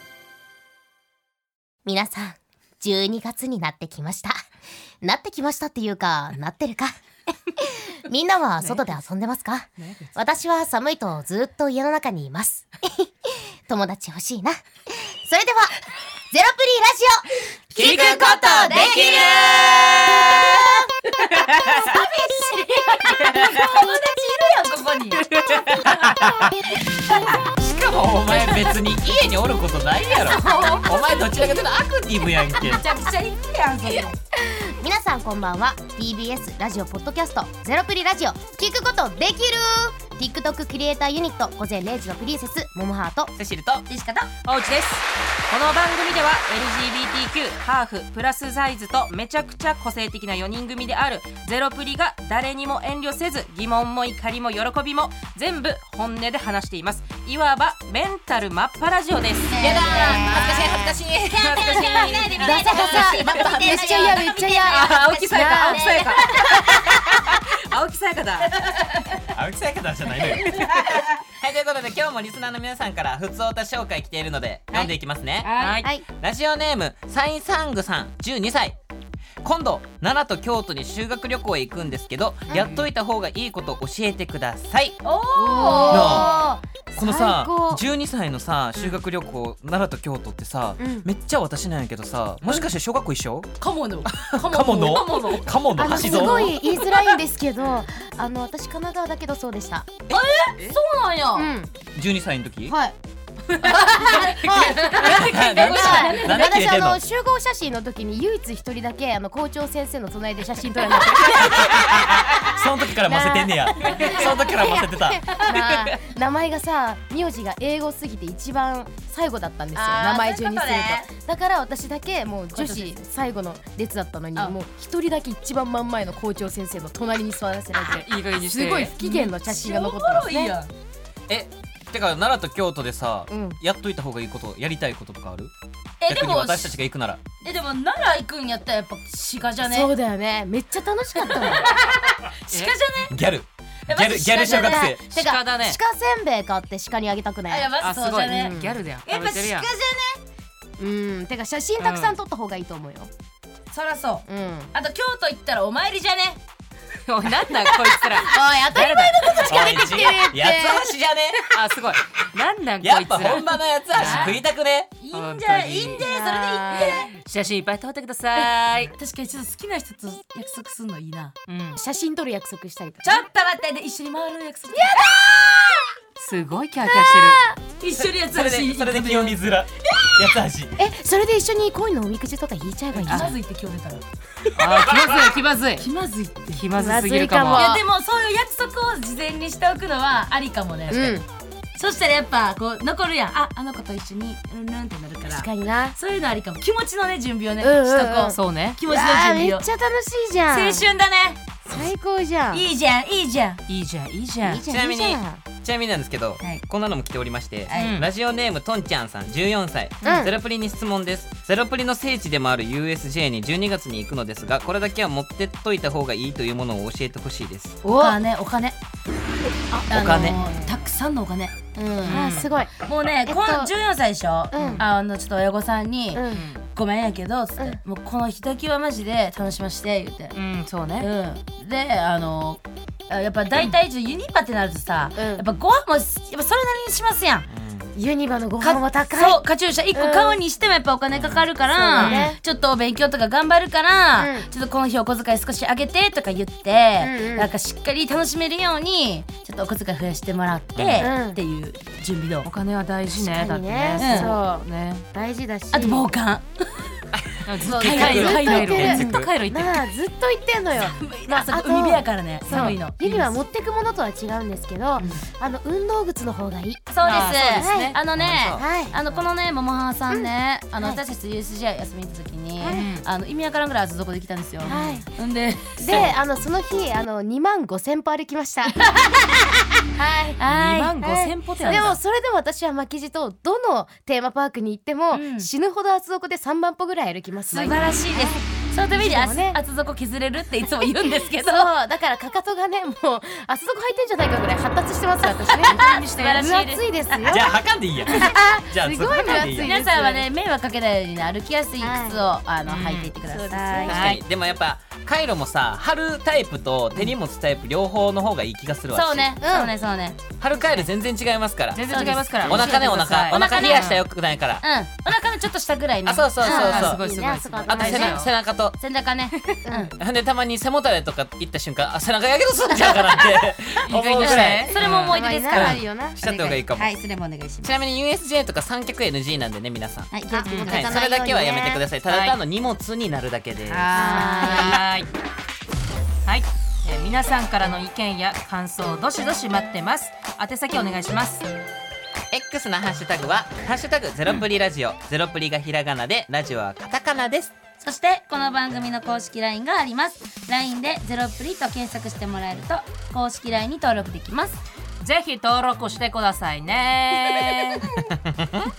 皆さん12月になってきましたなってきましたっていうかなってるかみんなは外で遊んでますか私は寒いとずっと家の中にいます 友達欲しいなそれではゼロプリーラジオ聞くことできる 友達いるよここにしかもお前別に家におることない やろお前どちらかというとアクティブや んけめちゃくちゃいいやんそれ皆さんこんばんは TBS ラジオポッドキャスト「ゼロプリラジオ」聞くことできる TikTok クリエイターユニット「午前0時のプリンセス」モモハートセシルとジェシカとおうちですこの番組では LGBTQ ハーフプラスサイズとめちゃくちゃ個性的な4人組であるゼロプリが誰にも遠慮せず疑問も怒りも喜びも全部本音で話していますいわばメンタルマッパラジオですやだ恥ずかしい恥ずかしい恥ずかしいダサダサめっちゃ嫌めっちゃ嫌あ青木さやか青木さやか 青木さやかだ青木さやかだじゃ ないのよはいということで今日もリスナーの皆さんから普通おた紹介来ているので、読んでいきますねはいはいラジオネームサインサングさん12歳今度奈良と京都に修学旅行へ行くんですけど、やっといた方がいいこと教えてくださいおなおこの最さ高12歳のさ修学旅行、奈良と京都ってさ、うんめっちゃ私なんやけどさもしかして小学校一緒カモのカカモのカモのカモあのの橋すぞごい言いづらいんですけど あの私神奈川だけどそうでしたそうなんや、う うん、ん12歳の時はいな んでなんで私切れてあんのの集合写真の時に唯一一人だけあの校長先生の隣で写真撮らなきゃその時から混ぜてんねやその時から混ぜてたなあ名前がさ名字が英語すぎて一番最後だったんですよあー名前順にするそういうことだから私だけもう女子最後の列だったのにあもう一人だけ一番真ん前の校長先生の隣に座らせられていい加減にしてすごい不機嫌の写真が残ってますいいねやんえてか奈良と京都でさ、うんやっといた方がいいことやりたいこととかあるえで逆にも私たちが行くならえでも奈良行くんやったらやっぱシカじゃねそうだよねめっちゃ楽しか ったもんシカじゃねギャルギえまずャルギャル小鹿学だ生てか鹿だね鹿せんべい買って鹿にあげたくあないいやまあずすそごうじいゃねうんギャルだよやっぱ食べてシるやんカじゃねうんてか写真たくさん撮った方がいいと思うよそらそううんおいあと京都行ったらお参りじゃねおいなんだこいつら当たり前のことしか出てきてるっおいてやつ橋じゃねあすごいなんなんこいやっつぱら本場のやつ橋食いたくねいいんじゃないいいんじゃないそれで行って写真いっぱい撮ってくだ さい。確かにちょっと好きな人と約束するのいいなうん、写真撮る約束したりとちょかっと待ってで一緒に回る約束すごいキャーキャーして一緒にやつそれでそれで清水らやつ橋えそれで一緒に恋のおみくじとか引いちゃえばいい気じゃんまずいって今日出たらる。 あー、気まずい、気まず気まずいっていい。気まずすぎるか気まずいかも。やでもそういう約束を事前にしておくのはありかもね、うんそしたらやっぱこう残るやんああの子と一緒にうんうんってなるから確かになそういうのありかも気持ちのね準備をね、うんうんうんしとこうそうね。気う持ちわのー準めっ備をちゃ楽しいじゃん青春だね最高じゃんいいいじゃんいいじゃんいいじゃん、いいじゃん。いじちゃなんいみいにじゃちなみになんですけど、はいこんなのも来ておりまして、はいラジオネームとんちゃんさん14歳、うんゼロプリに質問ですゼロプリの聖地でもある USJ に12月に行くのですがこれだけは持ってっといた方がいいというものを教えてほしいですお金お金あお金のーたくさんのお金んうんあーすごいもうね、えっとこん14歳でしょ、うんあのちょっと親御さんに、うんごめんやけど」つって、うんもうこの日だけはマジで楽しまして」言って、うん、そうね。うん、であのあやっぱ大体ちょっとユニバってなるとさ、うんやっぱご飯もやっぱそれなりにしますやん。ユニバのごか飯は高いそうカチューシャ1個買うにしてもやっぱお金かかるから、うんそうだねちょっとお勉強とか頑張るから、うんちょっとこの日お小遣い少し上げてとか言って、うんうんなんかしっかり楽しめるようにちょっとお小遣い増やしてもらって、うんっていう準備どうお金は大事ね。確だかってにねね。そうね。大事だしあと防寒ずっと海回路、外ずっと回行ってる路、ずっと回路行ってる。なあずっと言ってんのよまああそこあと海辺やからねそう寒いのユニバ持ってくものとは違うんですけどあの運動靴の方がいいそうですあそうですねあのねはいあのこのね桃浜さんね、あのはい私たちと USJ 遊びに行った時に、はいあの意味わからんぐらい厚底できたんですよ、はいんでであのその日あの2万5千歩歩きましたはいは二い万五千歩ってなんでもだ。それでも私は巻き地とどのテーマパークに行っても、うん死ぬほど厚底で3万歩ぐらい歩きます素晴らしいです、そのためにいつ厚,、もね厚底削れるっていつも言うんです けどそうだからかかとがねもう厚底履いてんじゃないかぐらい発達してます私ね素晴らし分いです厚いですよじゃあ、はかんでいいや。じゃあ、すそごいこはかんで分いい厚やい皆さんはね迷惑かけないようにね歩きやすい靴を、あの履いていってくだそうですさい、ね確かにでもやっぱカイロもさ貼るタイプと手荷物タイプ両方の方がいい気がするわそうね、うんそうねそうね貼るカイロ全然違いますから全然違いますからお腹ねお腹おお腹腹ね冷やしたらよくないからうんお腹のちょっと下ぐらいねあそうそうそうそうあーすごいすごいねすすごごいいあと背大中事背中と背中ねうんほんでたまに背もたれとか行った瞬間あ背中やけどすんじゃうかなって思うぐらいそれも思思いい出出でですすかかららよなしちゃった方がいいかも、はいそれもお願いしまちすなみに USJ とか三脚 NG なんでね皆さん、はい気をつけてくだはさい、い、それだけはやめてくださいただはい単の荷物になるだけですははい。はい。えー皆さんからの意見や感想をどしどし待ってます。宛先お願いします。 X のハッシュタグは「ハッシュタグゼロプリラジオ」ゼロプリがひらがなでラジオはカタカナですーいそしてこの番組の公式 LINE があります LINE で「ゼロプリ」と検索してもらえると公式 LINE に登録できますぜひ登録してください ね。